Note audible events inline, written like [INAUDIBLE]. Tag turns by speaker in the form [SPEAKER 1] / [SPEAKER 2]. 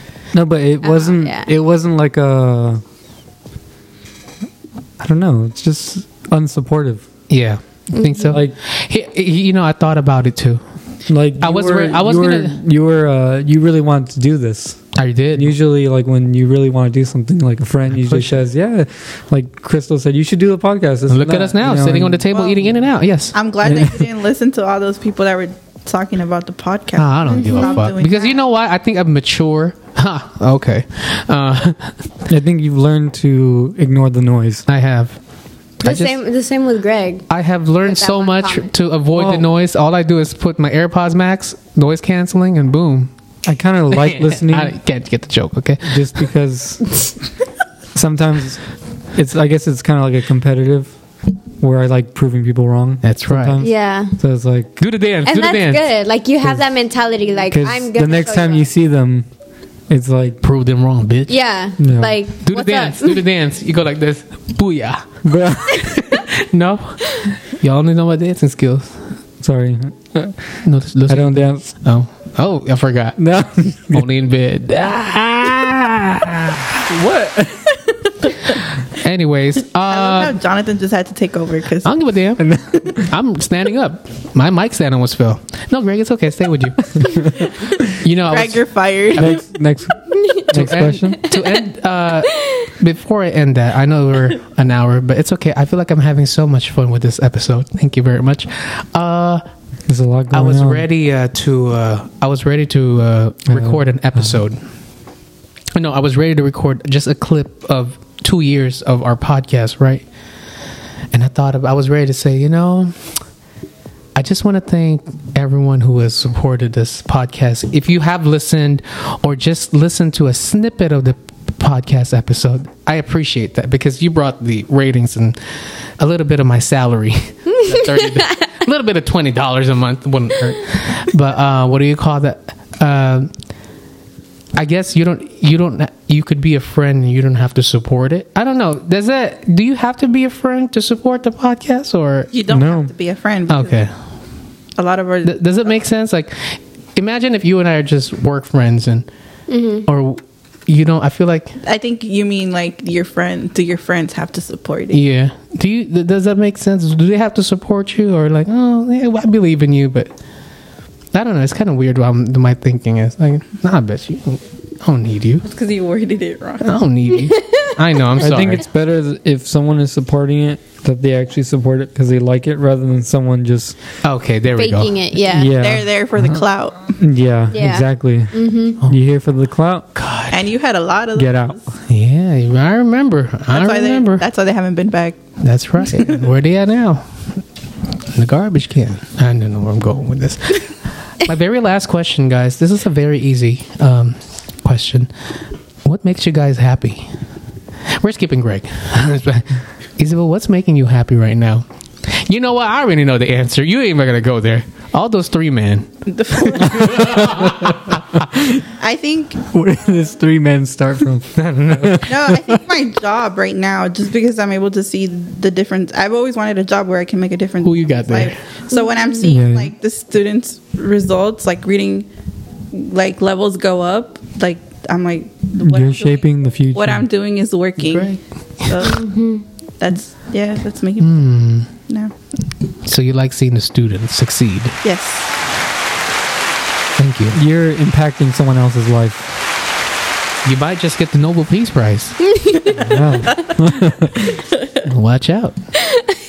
[SPEAKER 1] No, but it wasn't.
[SPEAKER 2] yeah.
[SPEAKER 1] It wasn't like a. I don't know. It's just unsupportive.
[SPEAKER 3] Yeah, you think so.
[SPEAKER 1] Like-
[SPEAKER 3] He- he- you know, I thought about it too.
[SPEAKER 1] Like
[SPEAKER 3] I
[SPEAKER 1] you
[SPEAKER 3] was
[SPEAKER 1] were-
[SPEAKER 3] re- I was
[SPEAKER 1] you were,
[SPEAKER 3] gonna-
[SPEAKER 1] You were. Uh, you really wanted to do this.
[SPEAKER 3] I did.
[SPEAKER 1] And usually, like when you really want to do something, like a friend usually
[SPEAKER 3] push
[SPEAKER 1] says, "Yeah," like Crystal said, "You should do a podcast." this and
[SPEAKER 3] Look at
[SPEAKER 1] that,"
[SPEAKER 3] us now,
[SPEAKER 1] you know,
[SPEAKER 3] sitting on
[SPEAKER 1] and-
[SPEAKER 3] the table,
[SPEAKER 4] Well-
[SPEAKER 3] eating in and out. Yes.
[SPEAKER 4] I'm glad that you didn't listen to all those people that were talking about the podcast.
[SPEAKER 3] No, I don't give a
[SPEAKER 4] Stop
[SPEAKER 3] fuck
[SPEAKER 4] doing
[SPEAKER 3] because
[SPEAKER 4] that.
[SPEAKER 3] you know what? I think I'm mature. [LAUGHS] Ha. Okay. Uh, [LAUGHS]
[SPEAKER 1] I think you've learned to ignore the noise.
[SPEAKER 3] I have.
[SPEAKER 2] The
[SPEAKER 3] I just-
[SPEAKER 2] same the same with Greg.
[SPEAKER 3] I have learned
[SPEAKER 2] With that
[SPEAKER 3] so
[SPEAKER 2] one
[SPEAKER 3] much
[SPEAKER 2] comment.
[SPEAKER 3] to avoid the
[SPEAKER 1] Oh.
[SPEAKER 3] noise. All I do is put my AirPods Max, noise canceling, and [LAUGHS] boom.
[SPEAKER 1] I kind of like listening
[SPEAKER 3] [LAUGHS] I can't get the joke. Okay.
[SPEAKER 1] just
[SPEAKER 3] [LAUGHS]
[SPEAKER 1] because sometimes it's. I guess it's kind of like a competitive, where I like proving people wrong.
[SPEAKER 3] That's right.
[SPEAKER 1] sometimes.
[SPEAKER 2] Yeah.
[SPEAKER 1] So it's like
[SPEAKER 3] Do the dance.
[SPEAKER 2] And
[SPEAKER 3] do the
[SPEAKER 2] that's
[SPEAKER 3] dance.
[SPEAKER 2] good. Like you have that mentality like
[SPEAKER 1] because
[SPEAKER 2] I'm good.
[SPEAKER 1] the next time you see them, it's like,
[SPEAKER 3] Prove them wrong, bitch.
[SPEAKER 2] Yeah.
[SPEAKER 1] Yeah.
[SPEAKER 2] Like
[SPEAKER 3] Do the
[SPEAKER 2] what's
[SPEAKER 3] dance.
[SPEAKER 2] up?
[SPEAKER 3] Do the dance. You go like this. Booyah.
[SPEAKER 1] bro.
[SPEAKER 3] [LAUGHS] No. [LAUGHS] Y'all only know my dancing skills.
[SPEAKER 1] [LAUGHS] Sorry,
[SPEAKER 3] No, just listen.
[SPEAKER 1] I don't dance. [LAUGHS]
[SPEAKER 3] Oh. Oh, I forgot. [LAUGHS]
[SPEAKER 1] No,
[SPEAKER 3] only in [LAUGHS] bed. Ah.
[SPEAKER 2] [LAUGHS]
[SPEAKER 3] what? Anyways, [LAUGHS]
[SPEAKER 4] I
[SPEAKER 3] uh,
[SPEAKER 4] love how Jonathan just had to take over because
[SPEAKER 3] I don't give a damn. [LAUGHS] I'm standing up. My mic stand was Phil. No, Greg, it's okay. Stay with you.
[SPEAKER 1] [LAUGHS]
[SPEAKER 3] you know, I
[SPEAKER 4] Greg,
[SPEAKER 3] was,
[SPEAKER 4] you're fired.
[SPEAKER 2] [LAUGHS]
[SPEAKER 1] next, next, next question.
[SPEAKER 3] And, to end, uh, before I end that, I know we're an hour, but it's okay. I feel like I'm having so much fun with this episode. Thank you very much. Uh,
[SPEAKER 1] There's a lot going
[SPEAKER 3] I
[SPEAKER 1] on. Uh-huh.
[SPEAKER 3] was ready uh, to. Uh, I was ready to uh, record an episode. No, I was ready to record just a clip of two years of our podcast, right? And I thought of, I was ready to say, you know, I just want to thank everyone who has supported this podcast. If you have listened or just listened to a snippet of the podcast episode, I appreciate that because you brought the ratings and a little bit of my salary. [LAUGHS] The 30 a little bit of $20 a month wouldn't hurt. But uh, what do you call that? Uh, I guess you don't you don't you could be a friend and you don't have to support it. I don't know. Does that do you have to be a friend to support the podcast or
[SPEAKER 4] You don't
[SPEAKER 1] No.
[SPEAKER 4] have to be a friend. because
[SPEAKER 3] Okay.
[SPEAKER 4] A lot of our
[SPEAKER 3] Th- does it make sense? Like, imagine if you and I are just work friends and,
[SPEAKER 2] Mm-hmm.
[SPEAKER 3] or you know, I feel like
[SPEAKER 4] I think you mean like your friend. Do your friends have to support it?
[SPEAKER 3] yeah. Do you th- does that make sense? Do they have to support you or like oh yeah, well, I believe in you, but I don't know. It's kind of weird. What I'm, my thinking is like nah, bitch, you don't, I don't need you.
[SPEAKER 4] Because you worded it wrong.
[SPEAKER 3] I don't need
[SPEAKER 2] [LAUGHS]
[SPEAKER 3] you. I know. I'm
[SPEAKER 1] I
[SPEAKER 3] sorry.
[SPEAKER 1] think it's better th- if someone is supporting it that they actually support it because they like it rather than someone just
[SPEAKER 3] okay. There we go.
[SPEAKER 2] faking it. Yeah.
[SPEAKER 1] yeah
[SPEAKER 4] They're there for
[SPEAKER 3] Uh-huh.
[SPEAKER 4] the clout.
[SPEAKER 1] yeah,
[SPEAKER 2] Yeah.
[SPEAKER 1] exactly. Mm-hmm. You here for the clout?
[SPEAKER 4] And you had a lot of
[SPEAKER 1] Get
[SPEAKER 4] those.
[SPEAKER 1] out.
[SPEAKER 3] Yeah, I remember. I
[SPEAKER 4] That's why
[SPEAKER 3] remember.
[SPEAKER 4] they. That's why they haven't been back.
[SPEAKER 3] That's right. where they at now? In the garbage can. I don't know where I'm going with this. My very last question, guys. This is a very easy um, question. What makes you guys happy? We're skipping Greg. [LAUGHS] Isabel, what's making you happy right now? You know what? I already know the answer. You ain't even gonna go there. All those three men.
[SPEAKER 4] I think
[SPEAKER 1] [LAUGHS] Where did this three men start [LAUGHS] from?
[SPEAKER 4] no. I think my job right now, just because I'm able to see the difference. I've always wanted a job where I can make a difference.
[SPEAKER 3] Who you got
[SPEAKER 4] in
[SPEAKER 3] there?
[SPEAKER 4] life. So when I'm seeing
[SPEAKER 1] Yeah.
[SPEAKER 4] like the students' results, like reading, like levels go up, like I'm like, what
[SPEAKER 1] You're
[SPEAKER 4] I'm doing-
[SPEAKER 1] shaping the future.
[SPEAKER 4] What I'm doing is working.
[SPEAKER 3] Greg.
[SPEAKER 4] So
[SPEAKER 2] Mm-hmm.
[SPEAKER 4] that's yeah. That's making.
[SPEAKER 1] Hmm.
[SPEAKER 4] No.
[SPEAKER 3] So you like seeing the students succeed.
[SPEAKER 4] Yes.
[SPEAKER 3] Thank you.
[SPEAKER 1] You're impacting someone else's life.
[SPEAKER 3] You might just get the Nobel Peace
[SPEAKER 2] [LAUGHS]
[SPEAKER 3] Prize.
[SPEAKER 1] Yeah.
[SPEAKER 3] Watch out.